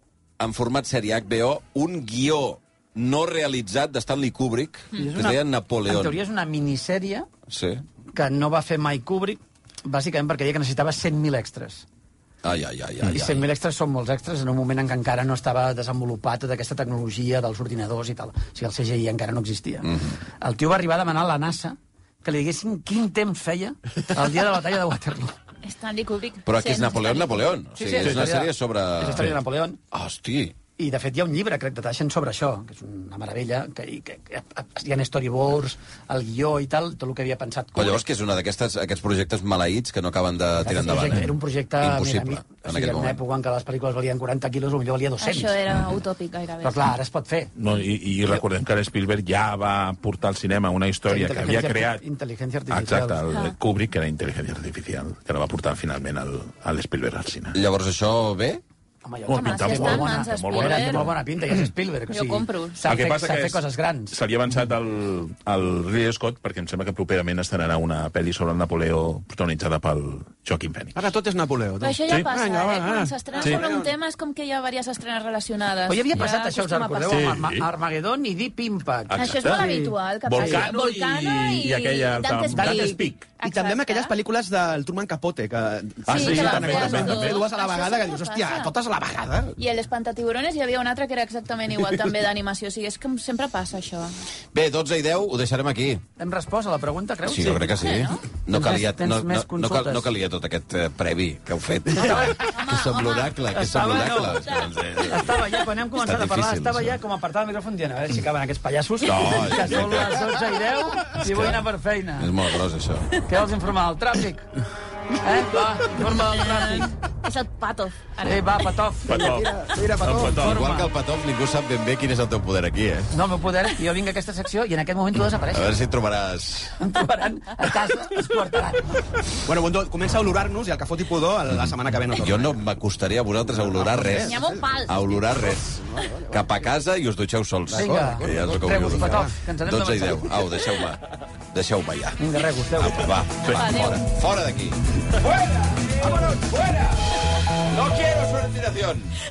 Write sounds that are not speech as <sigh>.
en format sèrie HBO un guió no realitzat de Stanley Kubrick, mm. que es deia Napoleón. En teoria és una minissèrie Sí. que no va fer mai Kubrick, bàsicament perquè deia que necessitava 100.000 extras. Ai, ai, ai, I ai. 100.000 extras són molts extras en un moment en què encara no estava desenvolupat tota aquesta tecnologia dels ordinadors i tal. O sigui, el CGI encara no existia. Mm Mhm. -hmm. El tio va arribar a demanar a la NASA que li diguessin quin temps feia el dia de la batalla de Waterloo. Stanley Kubrick. Però aquí és sent Napoleón, Stanley Kubrick. Napoleón. O sigui, és una història- sèrie sobre... És la història de Napoleón. Hosti, I, de fet, hi ha un llibre, crec, de Taschen sobre això, que és una meravella, que, i que, que hi ha storyboards, el guió i tal, tot el que havia pensat. però llavors que és una d'aquests aquests projectes maleïts que no acaben de tirar Era endavant. un projecte- eh? Era un projecte... Impossible, mira, a mi- o en sigui, aquell en una moment. època en què les pel·lícules valien 40 quilos, potser valia 200. Això era utòpic gairebé. Però, clar, ara es pot fer. No, i, I recordem que ara Spielberg ja va portar al cinema una història que havia Intel·ligència creat... arti- intel·ligència artificial. Exacte, el Ah. Kubrick, que era intel·ligència artificial, que la va portar finalment al, al Spielberg al cinema. Llavors això ve? Home, jo Home, crec que si té està molt en bona- mans de té molt bona- Spielberg. Té molt bona pinta, i és Spielberg. o Jo sigui, compro. Sap El que fer, passa sap que fer és- coses grans. Se li ha avançat el, el Ridley Scott perquè em sembla que properament estrenarà una pel·li sobre el Napoleó protagonitzada pel Joaquim Phoenix. Ara tot és Napoleó. Però Doncs. això ja Sí. passa, Vinga, va, eh? va. Quan s'estrena Sí. sobre un tema és com que hi ha diverses estrenes relacionades. Però ja havia Ja passat això, us en acostuma a recordeu? passar. Sí. Amb Arma- Armageddon i Deep Impact. Exacte. Això és molt habitual. Que Volcano passi. Volcano i- i, i aquella- Dante's Peak. Dante's Peak. I també amb aquelles pel·lícules del Truman Capote, que... Ah, sí, que van també, fer també, els també. Van fer dues a la Això vegada, que sempre dius, hòstia, passa. totes a la vegada. I el Espantatiburones hi havia un altre que era exactament igual, també d'animació. O sigui, és que sempre passa això. Bé, 12 i 10, ho deixarem aquí. Hem respost a la pregunta, creus? Sí, jo crec que sí. No Tens calia, més- Doncs tens no, no, més no, cal, consultes. no calia tot aquest eh, previ que heu <laughs> fet. que som home. l'oracle, que som Estava, l'oracle. no. Doncs, eh, Estava ja, quan hem començat a Està parlar, difícil, estava això. ja com apartat el micròfon dient a veure si acaben aquests pallassos, No, que és són veritat. les 12 i 10 i vull anar per feina. És molt gros, això. Què vols informar? El tràfic? Eh? Va, informa del tràfic. És el pato. Eh, va, patof. Petó. Mira, Pató. El Petó. Igual que el Patov, ningú sap ben bé quin és el teu poder aquí, eh? No, el meu poder, jo vinc a aquesta secció i en aquest moment tu A desapareixes. veure si trobaràs... Em trobaran a casa, es portaran. Bueno, Bundó, comença a olorar-nos i el que foti pudor la setmana que ve no torna. Jo no m'acostaré a vosaltres a olorar res. N'hi ha molt pals. A olorar res. Cap a casa i us dutxeu sols. Vinga, Que ja és el que treu-vos vulgueu. petof, que ens anem de 12 i marxar. 10. Au, deixeu-me. Deixeu-me ja. Vinga, res, Apa, Va, gusteu. va, fora. Fora d'aquí. ¡Fuera! ¡Vámonos, fuera! No quiero su